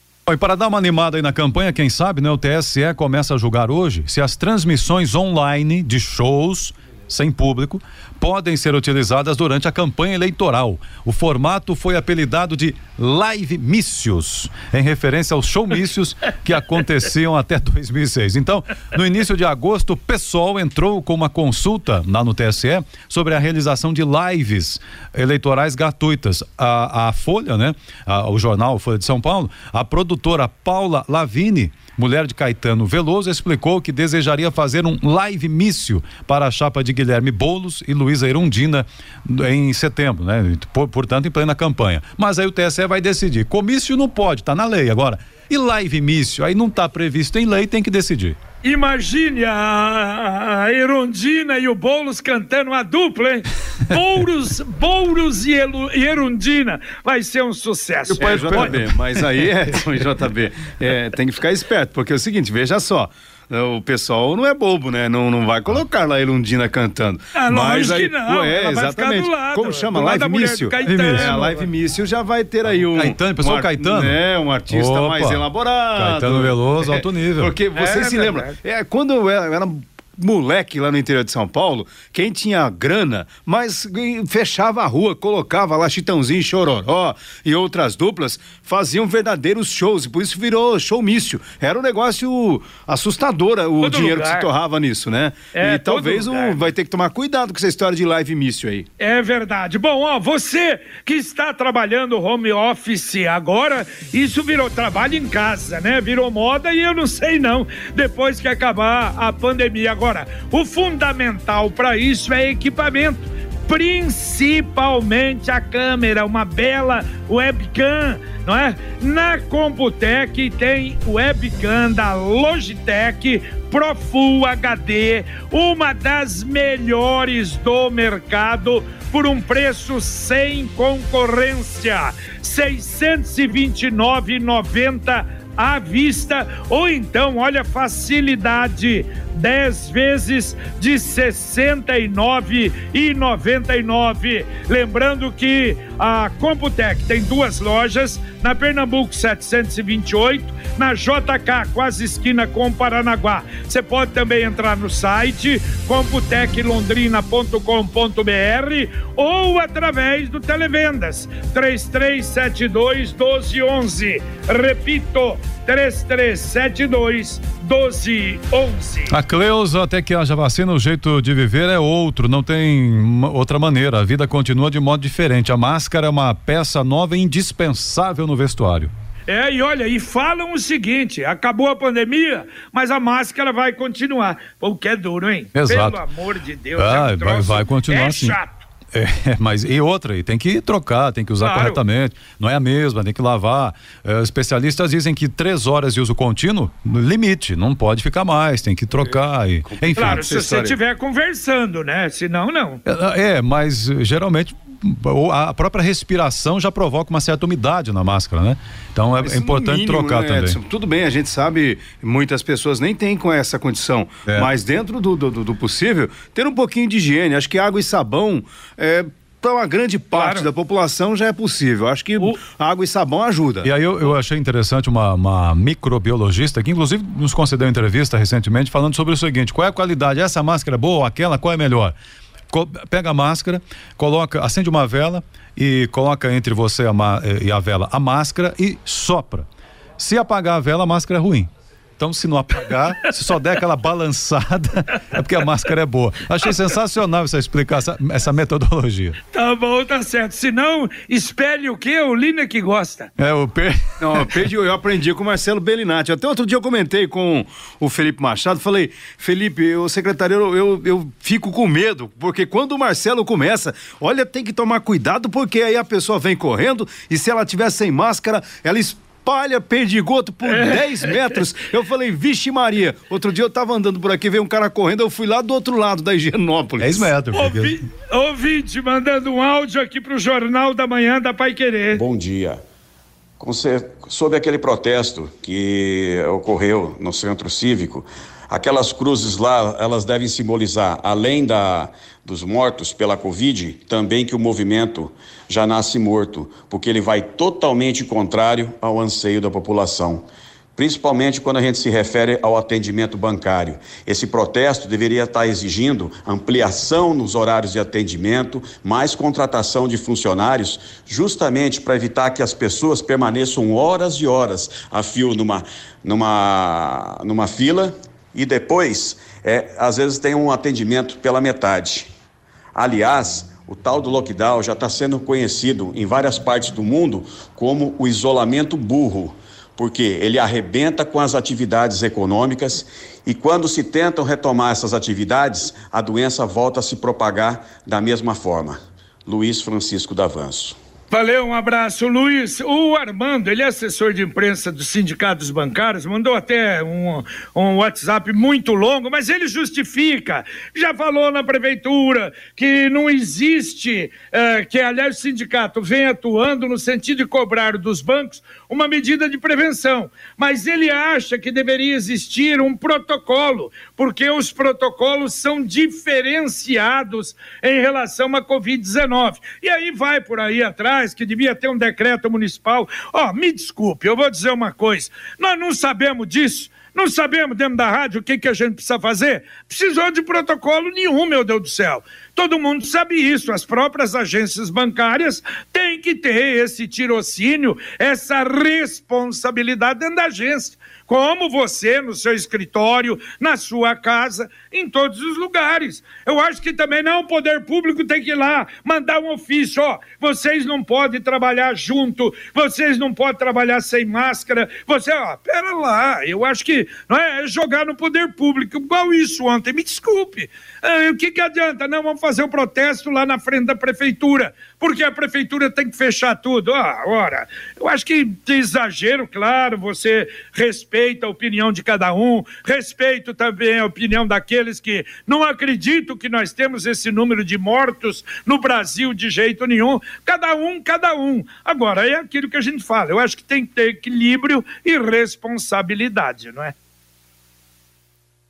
E para dar uma animada aí na campanha, quem sabe, né? O TSE começa a julgar hoje se as transmissões online de shows sem público podem ser utilizadas durante a campanha eleitoral. O formato foi apelidado de Live Mícios, em referência aos showmícios que aconteciam até 2006. Então, no início de agosto, o PSOL entrou com uma consulta lá no TSE sobre a realização de lives eleitorais gratuitas. A, a Folha, né? A, o jornal Folha de São Paulo, a produtora Paula Lavini mulher de Caetano Veloso, explicou que desejaria fazer um live mício para a chapa de Guilherme Bolos e Luísa Erundina em setembro, né? Portanto, em plena campanha. Mas aí o TSE vai decidir. Comício não pode, tá na lei agora. E live mício, aí não está previsto em lei, tem que decidir. Imagine a, a Erundina e o Boulos cantando uma dupla, hein? Boulos, Boulos e, e Erundina. Vai ser um sucesso. É, JB, mas aí é, JB, é, tem que ficar esperto, porque é o seguinte, veja só o pessoal não é bobo, né? Não, não vai colocar lá a Erundina cantando. Ah, mas aí, que não. É, exatamente. Lado, Como chama? Live Mício? É, a Live Mício já vai ter aí um. Caetano, pessoal um, Caetano. É, um artista Opa. mais elaborado. Caetano Veloso, alto nível. Porque você é, se lembra, é, quando eu era, eu era moleque lá no interior de São Paulo, quem tinha grana, mas fechava a rua, colocava lá Chitãozinho Chororó e outras duplas, faziam verdadeiros shows, e por isso virou showmício. Era um negócio assustador o todo dinheiro lugar. que se torrava nisso, né? É, e talvez um, vai ter que tomar cuidado com essa história de live mício aí. É verdade. Bom, ó, você que está trabalhando home office agora, isso virou trabalho em casa, né? Virou moda e eu não sei não, depois que acabar a pandemia agora Agora, o fundamental para isso é equipamento, principalmente a câmera, uma bela webcam, não é? Na Computec tem webcam da Logitech Pro Full HD, uma das melhores do mercado por um preço sem concorrência, R$ 629,90 à vista ou então, olha, facilidade 10 vezes de R$ 69,99. Lembrando que a Computec tem duas lojas, na Pernambuco 728, na JK, quase esquina com Paranaguá. Você pode também entrar no site computeclondrina.com.br ou através do Televendas 3372 1211. Repito, 3372 1211. A Cleusa, até que haja vacina, o jeito de viver é outro, não tem outra maneira. A vida continua de modo diferente. A máscara é uma peça nova e indispensável no vestuário. É, e olha, e falam o seguinte: acabou a pandemia, mas a máscara vai continuar. O que é duro, hein? Exato. Pelo amor de Deus. Ah, é um vai, vai continuar é assim. chato. É, mas e outra, e tem que trocar, tem que usar Claro. corretamente. Não é a mesma, tem que lavar. É, especialistas dizem que três horas de uso contínuo, no limite, não pode ficar mais, tem que trocar. E, enfim. Claro, se você estiver conversando, né? Senão, não. É, mas eh, geralmente a própria respiração já provoca uma certa umidade na máscara, né? Então é, Mas é importante mínimo, trocar né, também. Edson? Tudo bem, a gente sabe, muitas pessoas nem têm com essa condição, É. mas dentro do, do, do possível, ter um pouquinho de higiene. Acho que água e sabão, é, para uma grande parte Claro. da população já é possível. Acho que O- água e sabão ajuda. E aí eu, eu achei interessante uma, uma microbiologista que inclusive nos concedeu entrevista recentemente falando sobre o seguinte: qual é a qualidade? Essa máscara é boa ou aquela? Qual é melhor? Pega a máscara, coloca, acende uma vela e coloca entre você a e a vela a máscara e sopra. Se apagar a vela, a máscara é ruim. Então, se não apagar, se só der aquela balançada, é porque a máscara é boa. Achei sensacional essa explicação, essa metodologia. Tá bom, tá certo. Se não, espelhe o quê? O Lina que gosta. É o P. Não, eu, perdi- eu aprendi com o Marcelo Bellinati. Até outro dia eu comentei com o Felipe Machado, falei, Felipe, o secretário, eu, eu, eu fico com medo, porque quando o Marcelo começa, olha, tem que tomar cuidado, porque aí a pessoa vem correndo e se ela tiver sem máscara, ela espalha perdigoto por 10 metros. Eu falei, vixe Maria. Outro dia eu tava andando por aqui, veio um cara correndo, eu fui lá do outro lado da Higienópolis. 10 metros. Ouvi, ouvinte mandando um áudio aqui pro Jornal da Manhã da Pai Querer. Bom dia. Sobre aquele protesto que ocorreu no centro cívico, aquelas cruzes lá, elas devem simbolizar, além da, dos mortos pela Covid, também que o movimento já nasce morto, porque ele vai totalmente contrário ao anseio da população principalmente quando a gente se refere ao atendimento bancário. Esse protesto deveria estar exigindo ampliação nos horários de atendimento, mais contratação de funcionários, justamente para evitar que as pessoas permaneçam horas e horas a fio numa, numa, numa fila e depois, é, às vezes, tem um atendimento pela metade. Aliás, o tal do lockdown já está sendo conhecido em várias partes do mundo como o isolamento burro, porque ele arrebenta com as atividades econômicas e quando se tentam retomar essas atividades, a doença volta a se propagar da mesma forma. Luiz Francisco Davanço. Valeu, um abraço, Luiz. O Armando, ele é assessor de imprensa dos sindicatos bancários, mandou até um, um WhatsApp muito longo, mas ele justifica. Já falou na prefeitura que não existe, eh, que aliás o sindicato vem atuando no sentido de cobrar dos bancos uma medida de prevenção, mas ele acha que deveria existir um protocolo, porque os protocolos são diferenciados em relação à Covid-19. E aí vai por aí atrás que devia ter um decreto municipal. Ó, me desculpe, eu vou dizer uma coisa: nós não sabemos disso. Não sabemos dentro da rádio o que, que a gente precisa fazer? Precisou de protocolo nenhum, meu Deus do céu. Todo mundo sabe isso. As próprias agências bancárias têm que ter esse tirocínio, essa responsabilidade dentro da agência. Como você, no seu escritório, na sua casa, em todos os lugares. Eu acho que também não o poder público tem que ir lá mandar um ofício, ó, vocês não podem trabalhar junto, vocês não podem trabalhar sem máscara. Você, ó, pera lá, eu acho que não é, é jogar no poder público, igual isso ontem. Me desculpe. Ah, o que que adianta? Não, vamos fazer o protesto lá na frente da prefeitura, porque a prefeitura tem que fechar tudo. Ah, ora, eu acho que exagero, claro, você respeita a opinião de cada um, respeito também a opinião daqueles que não acreditam que nós temos esse número de mortos no Brasil de jeito nenhum. Cada um, cada um. Agora, é aquilo que a gente fala, eu acho que tem que ter equilíbrio e responsabilidade, não é?